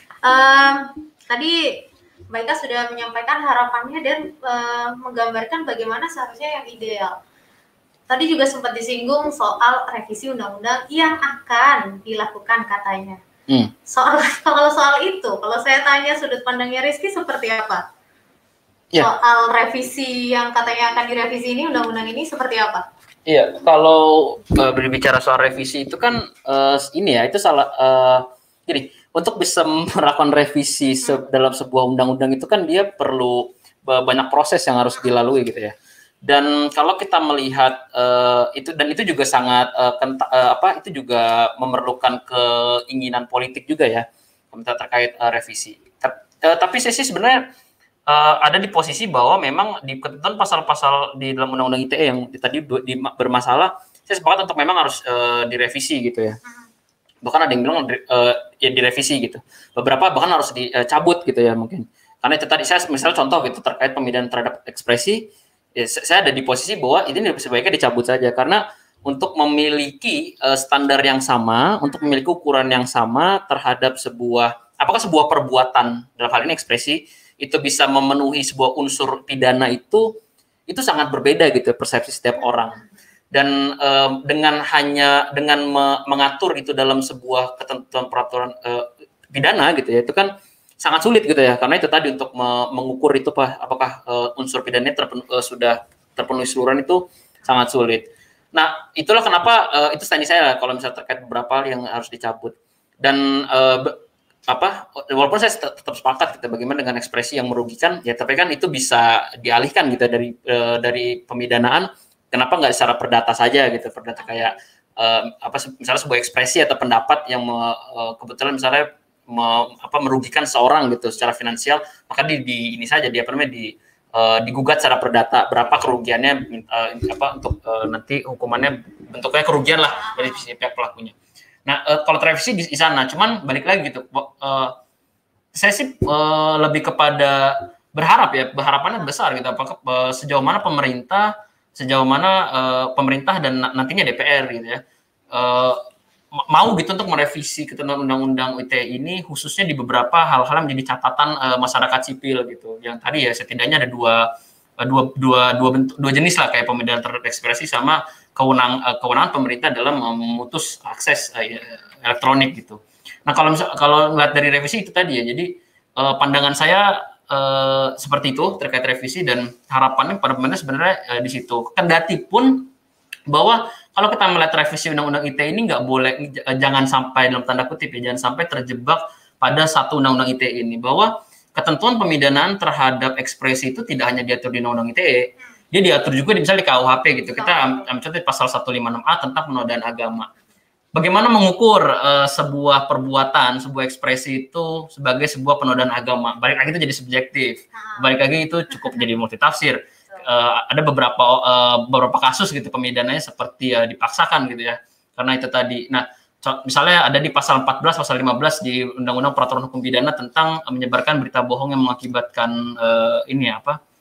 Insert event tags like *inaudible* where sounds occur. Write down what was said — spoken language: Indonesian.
Um, tadi Mbak Ika sudah menyampaikan harapannya dan uh, menggambarkan bagaimana seharusnya yang ideal. Tadi juga sempat disinggung soal revisi undang-undang yang akan dilakukan katanya. Hmm. Soal kalau soal itu, kalau saya tanya sudut pandangnya Rizky seperti apa? Yeah. Soal revisi yang katanya akan direvisi ini undang-undang ini seperti apa? Iya, kalau uh, berbicara soal revisi itu kan uh, ini ya itu salah uh, gini untuk bisa *laughs* melakukan revisi se dalam sebuah undang-undang itu kan dia perlu banyak proses yang harus dilalui gitu ya. Dan kalau kita melihat uh, itu dan itu juga sangat uh, kenta, uh, apa itu juga memerlukan keinginan politik juga ya terkait uh, revisi. T uh, tapi sih sebenarnya uh, ada di posisi bahwa memang di ketentuan pasal-pasal di dalam undang-undang ITE yang tadi di, bermasalah, saya sepakat untuk memang harus uh, direvisi gitu ya. Bahkan ada yang bilang uh, ya direvisi gitu. Beberapa bahkan harus dicabut gitu ya mungkin. Karena itu tadi saya misalnya contoh gitu terkait pemilihan terhadap ekspresi ya saya ada di posisi bahwa ini sebaiknya dicabut saja karena untuk memiliki uh, standar yang sama, untuk memiliki ukuran yang sama terhadap sebuah apakah sebuah perbuatan dalam hal ini ekspresi itu bisa memenuhi sebuah unsur pidana itu itu sangat berbeda gitu persepsi setiap orang. Dan um, dengan hanya dengan me mengatur itu dalam sebuah ketentuan peraturan uh, pidana gitu ya itu kan sangat sulit gitu ya. Karena itu tadi untuk me mengukur itu apa apakah uh, unsur pidananya terpenuh, uh, sudah terpenuhi seluruhan itu sangat sulit. Nah, itulah kenapa uh, itu standing saya kalau misalnya terkait beberapa hal yang harus dicabut. Dan uh, apa walaupun saya tetap sepakat kita gitu, bagaimana dengan ekspresi yang merugikan ya tapi kan itu bisa dialihkan gitu dari uh, dari pemidanaan kenapa nggak secara perdata saja gitu perdata kayak uh, apa misalnya sebuah ekspresi atau pendapat yang me, uh, kebetulan misalnya me, apa merugikan seorang gitu secara finansial maka di, di ini saja dia namanya di uh, digugat secara perdata berapa kerugiannya uh, apa untuk uh, nanti hukumannya bentuknya kerugian lah dari pihak pelakunya. Nah uh, kalau revisi di, di sana, cuman balik lagi gitu, uh, saya sih uh, lebih kepada berharap ya, berharapannya besar gitu, apakah uh, sejauh mana pemerintah, sejauh mana uh, pemerintah dan nantinya DPR gitu ya. Uh, mau gitu untuk merevisi ketentuan undang-undang ITE ini khususnya di beberapa hal-hal yang menjadi catatan uh, masyarakat sipil gitu. Yang tadi ya setidaknya ada dua dua dua dua bentuk dua jenis lah kayak pembedahan terhadap sama kewenangan uh, kewenangan pemerintah dalam memutus akses uh, elektronik gitu. Nah kalau misal, kalau ngeliat dari revisi itu tadi ya, jadi uh, pandangan saya uh, seperti itu terkait revisi dan harapannya pada pemerintah sebenarnya uh, di situ. Kendati pun bahwa kalau kita melihat revisi undang-undang ITE ini nggak boleh jangan sampai dalam tanda kutip ya jangan sampai terjebak pada satu undang-undang ITE ini bahwa ketentuan pemidanaan terhadap ekspresi itu tidak hanya diatur di undang-undang ITE dia diatur juga di misalnya di KUHP gitu. Kita ambil contoh pasal 156A tentang penodaan agama. Bagaimana mengukur uh, sebuah perbuatan sebuah ekspresi itu sebagai sebuah penodaan agama? Balik lagi itu jadi subjektif. Balik lagi itu cukup *laughs* jadi multitafsir. Uh, ada beberapa uh, beberapa kasus gitu pemidananya seperti uh, dipaksakan gitu ya. Karena itu tadi. Nah misalnya ada di pasal 14 pasal 15 di undang-undang peraturan hukum pidana tentang menyebarkan berita bohong yang mengakibatkan uh, ini apa?